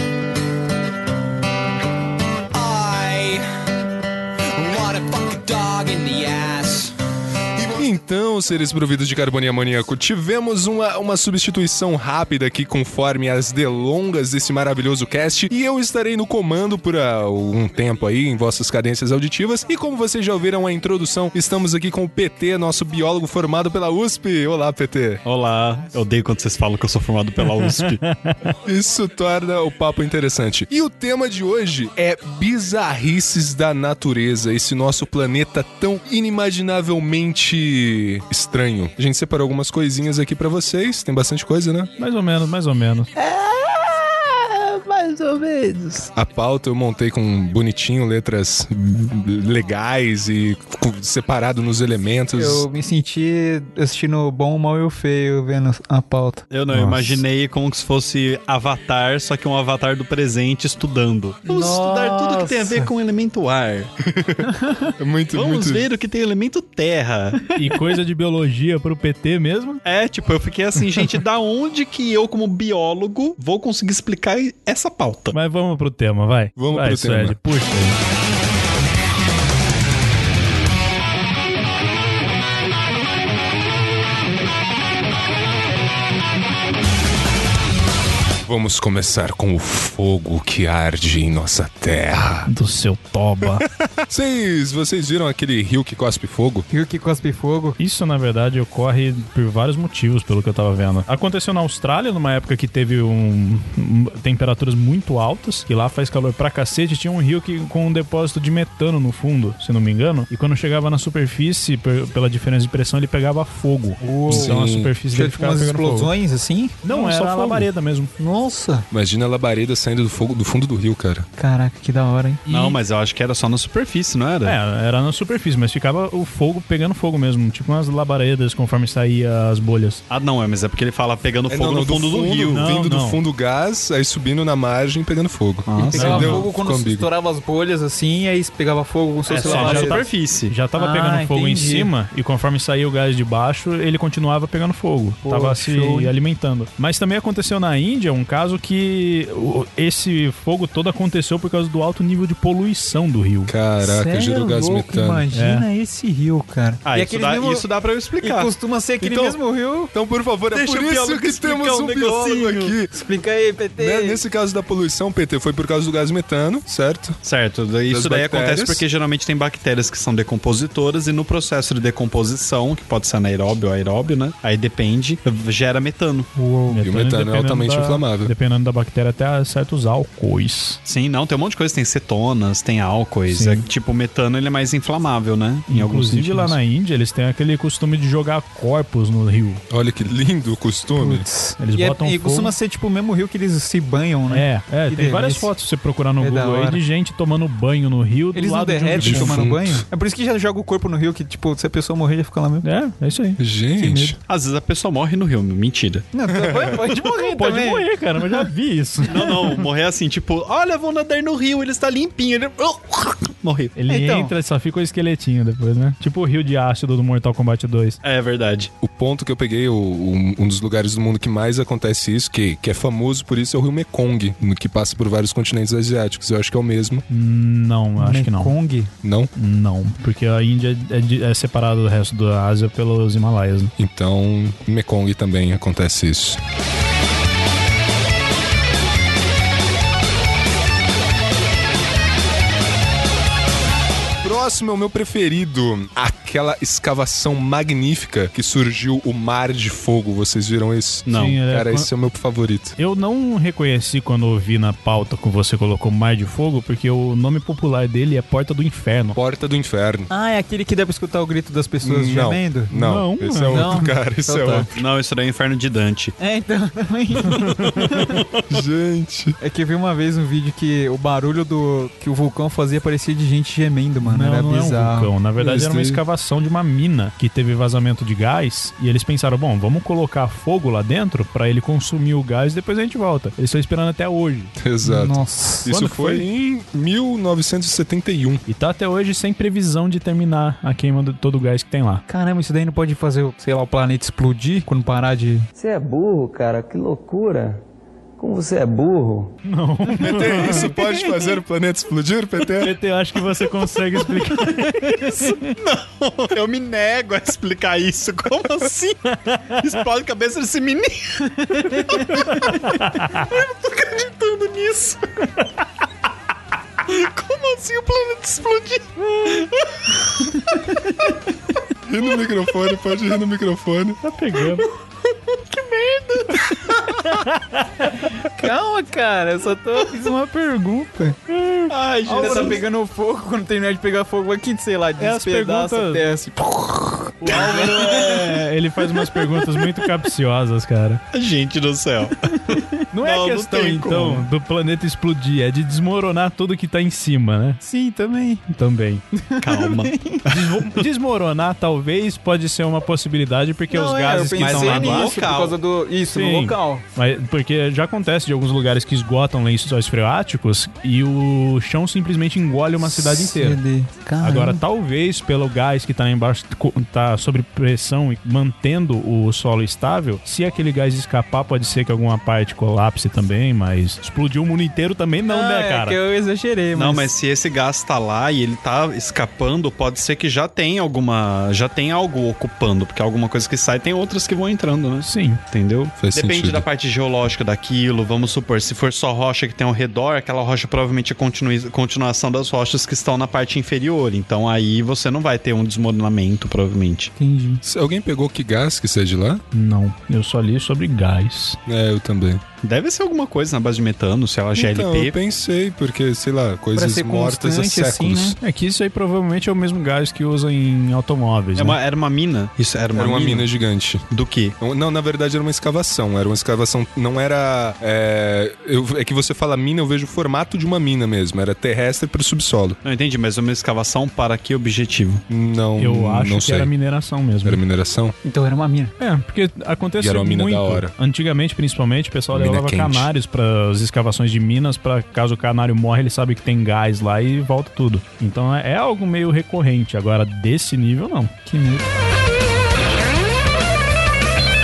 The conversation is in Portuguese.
I want to fuck a dog in the ass. Então, seres providos de carbono e amoníaco, tivemos uma, uma substituição rápida aqui conforme as delongas desse maravilhoso cast. E eu estarei no comando por ah, um tempo aí em vossas cadências auditivas. E como vocês já ouviram a introdução, estamos aqui com o PT, nosso biólogo formado pela USP. Olá, PT. Olá. Eu odeio quando vocês falam que eu sou formado pela USP. Isso torna o papo interessante. E o tema de hoje é bizarrices da natureza, esse nosso planeta tão inimaginavelmente estranho. A gente separou algumas coisinhas aqui pra vocês, tem bastante coisa, né? Mais ou menos, mais ou menos. A pauta eu montei com bonitinho, letras legais e co- separado nos elementos. Eu me senti assistindo o bom, o mal e o feio vendo a pauta. Eu não, eu imaginei como se fosse Avatar, só que um Avatar do presente estudando. Vamos estudar tudo que tem a ver com o elemento ar. É Muito, Vamos muito. ver o que tem o elemento terra. E coisa de biologia pro PT mesmo? É, tipo, eu fiquei assim, gente, da onde que eu, como biólogo, vou conseguir explicar essa pauta? Mas vamos pro tema, vai. Vamos vai, pro tema. Suede, Puxa. Vamos começar com o fogo que arde em nossa terra. Do seu toba. Vocês, vocês viram aquele rio que cospe fogo? Rio que cospe fogo. Isso, na verdade, ocorre por vários motivos, pelo que eu tava vendo. Aconteceu na Austrália, numa época que teve um, um- temperaturas muito altas, e lá faz calor pra cacete, tinha um rio que, com um depósito de metano no fundo, se não me engano, e quando chegava na superfície, per- pela diferença de pressão, ele pegava fogo. Então a Sim. superfície Tinha dele tipo ficava umas pegando fogo. explosões assim. Não, era a labareda mesmo. Nossa! Imagina a labareda saindo do fogo do fundo do rio, cara. Caraca, que da hora, hein? Não, mas eu acho que era só na superfície, não era? É, era na superfície, mas ficava o fogo pegando fogo mesmo, tipo umas labaredas conforme saía as bolhas. Ah, não, é, mas é porque ele fala pegando É, fogo não, no não, fundo, do rio. Não, vindo do não. fundo gás, aí subindo na margem e pegando fogo. Ah, Ele pegava Entendeu? É, fogo quando Ficou ambíguo. estourava as bolhas assim, aí pegava fogo com É seus só na já tá- superfície. Já tava Ah, pegando fogo em entendi. cima e conforme saía o gás de baixo, ele continuava pegando fogo. Pô, tava se show, hein? alimentando. Mas também aconteceu na Índia um caso que o- esse fogo todo aconteceu por causa do alto nível de poluição do rio. Caraca, gerou gás metano. é Imagina esse rio, cara. Ah, isso aquele dá, mesmo- isso dá pra eu E explicar. costuma ser aquele Então- mesmo rio. Então, por favor, é Deixa por o isso biólogo que explicar temos um, um biólogo aqui. Explica aí, PT. Né, Nesse caso da poluição, PT, foi por causa do gás metano, certo? Certo, daí Das isso daí bactérias. acontece porque geralmente tem bactérias que são decompositoras e no processo de decomposição, que pode ser anaeróbio ou aeróbio, né? Aí depende, gera metano. Metano, E o metano é Então, dependendo altamente inflamável. Dependendo da bactéria, até certos álcoois. Sim, não, tem um monte de coisa, tem cetonas, tem álcoois, é, tipo o metano ele é mais inflamável, né? Em alguns Inclusive lá sentidos. na Índia, eles têm aquele costume de jogar corpos no rio. Olha que lindo o costume. Eles e, é- botam e fogo. costuma ser tipo o mesmo rio que eles se banham, né? É, é, Que tem várias delícia. fotos se você procurar no É da Google aí hora. de gente tomando banho no rio do Eles não lado derretem de um tomando defunto. banho? É por isso que já joga o corpo no rio, que tipo, se a pessoa morrer, já fica lá mesmo. É, é isso aí. Gente, Às vezes a pessoa morre no rio, mentira. Não, tá, pode morrer Pode também. morrer, cara, mas já vi isso. Não, não, morrer assim, tipo, olha, vou nadar no rio, ele está limpinho. Ele... Morri. Ele Então. entra e só fica o esqueletinho depois, né? Tipo o rio de ácido do Mortal Kombat 2. É verdade. O ponto que eu peguei, o- um, um dos lugares do mundo que mais acontece isso, que, que é famoso por isso, é o rio Mekong, no que passa por vários continentes asiáticos. Eu acho que é o mesmo. Não, eu acho que não. Mekong? Não? Não, porque a Índia é, de- é separada do resto da Ásia pelos Himalaias. né? Então, em Mekong também acontece isso. Próximo é o meu preferido, aquela escavação magnífica que surgiu o Mar de Fogo. Vocês viram isso? Não. Sim, é, Cara, quan- esse é o meu favorito. Eu não reconheci quando ouvi na pauta que você colocou Mar de Fogo, porque o nome popular dele é Porta do Inferno. Porta do Inferno. Ah, é aquele que dá pra escutar o grito das pessoas Não. gemendo? Não, Não, esse é não. outro, cara. Esse Então é tá. outro. Não, isso daí é o inferno de Dante. É, então, também. Gente. É que eu vi uma vez um vídeo que o barulho do que o vulcão fazia parecia de gente gemendo, mano. Era não é um bizarro. vulcão. Na verdade, Isso era uma aí. escavação de uma mina que teve vazamento de gás. E eles pensaram: bom, vamos colocar fogo lá dentro pra ele consumir o gás e depois a gente volta. Eles estão esperando até hoje. Exato. Nossa. Isso Quando que foi foi? em 1971. E tá até hoje sem previsão de terminar a queima de todo o gás que tem lá. Caramba, isso daí não pode fazer, o- sei lá, o planeta explodir quando parar de. Você é burro, cara, que loucura. Como você é burro. PT, isso pode fazer o planeta explodir, PT? Eu acho que você consegue explicar. Eu me nego a explicar isso. Como assim? Explode a cabeça desse menino. Eu não tô acreditando nisso. Como assim o planeta explodiu? Ri no microfone, pode rir no microfone. Tá pegando. Calma, cara, eu só tô. Fiz uma pergunta. Ai, gente. Você tá pegando fogo, quando terminar de pegar fogo, vai que, sei lá, as despedaça perguntas- a terra assim. O Álvaro é- ele faz umas perguntas muito capciosas, cara. Gente do céu. Não é Não, não questão, tem então, do planeta explodir, é de desmoronar tudo que tá em cima, né? Sim, também. Também. Calma. Desmo- Desmoronar talvez pode ser uma possibilidade, porque os Não, é, gases eu que estão pensei lá nisso, embaixo. Por causa do. Isso, Sim. no local. Mas porque já acontece de alguns lugares que esgotam lençóis freáticos e o chão simplesmente engole uma cidade inteira. Ele- Caramba. Agora, talvez pelo gás que tá lá embaixo, co- tá sob pressão e mantendo o solo estável, se aquele gás escapar, pode ser que alguma parte colapse também, mas explodir o mundo inteiro também não, Ah, né, É que cara? eu exagerei, mas. Não, mas se esse gás tá lá e ele tá escapando, pode ser que já tem alguma. Já tem algo ocupando, porque alguma coisa que sai tem outras que vão entrando, né? Sim. Entendeu? Faz Depende sentido. da parte geológica daquilo, vamos supor, se for só rocha que tem ao redor, aquela rocha provavelmente é continui- continuação das rochas que estão na parte inferior. Então aí você não vai ter um desmoronamento, provavelmente. Entendi. Se alguém pegou que gás que seja lá? Não, eu só li sobre gás. É, eu também. Deve ser alguma coisa na base de metano, sei lá, Então, GLP. eu pensei, porque, sei lá, coisas ser mortas há constante, assim, séculos. É que isso aí provavelmente é o mesmo gás que usa em automóveis, É né? uma- era uma mina? Isso, era uma, Era uma mina. mina gigante. Do que? Não, Não, na verdade era uma escavação. Era uma escavação. Não era. É, eu- é que você fala mina, eu vejo o formato de uma mina mesmo. Era terrestre pro subsolo. Não entendi, mas uma escavação para que objetivo? Não. Eu acho Hum, não que sei. era mineração mesmo. Era mineração? Então era uma mina. É, porque E aconteceu era uma mina muito. da hora. Antigamente, principalmente, o pessoal Mina levava quente. canários para as escavações de minas, para caso o canário morre, ele sabe que tem gás lá e volta tudo. Então é, é algo meio recorrente. Agora, desse nível, não. Que medo.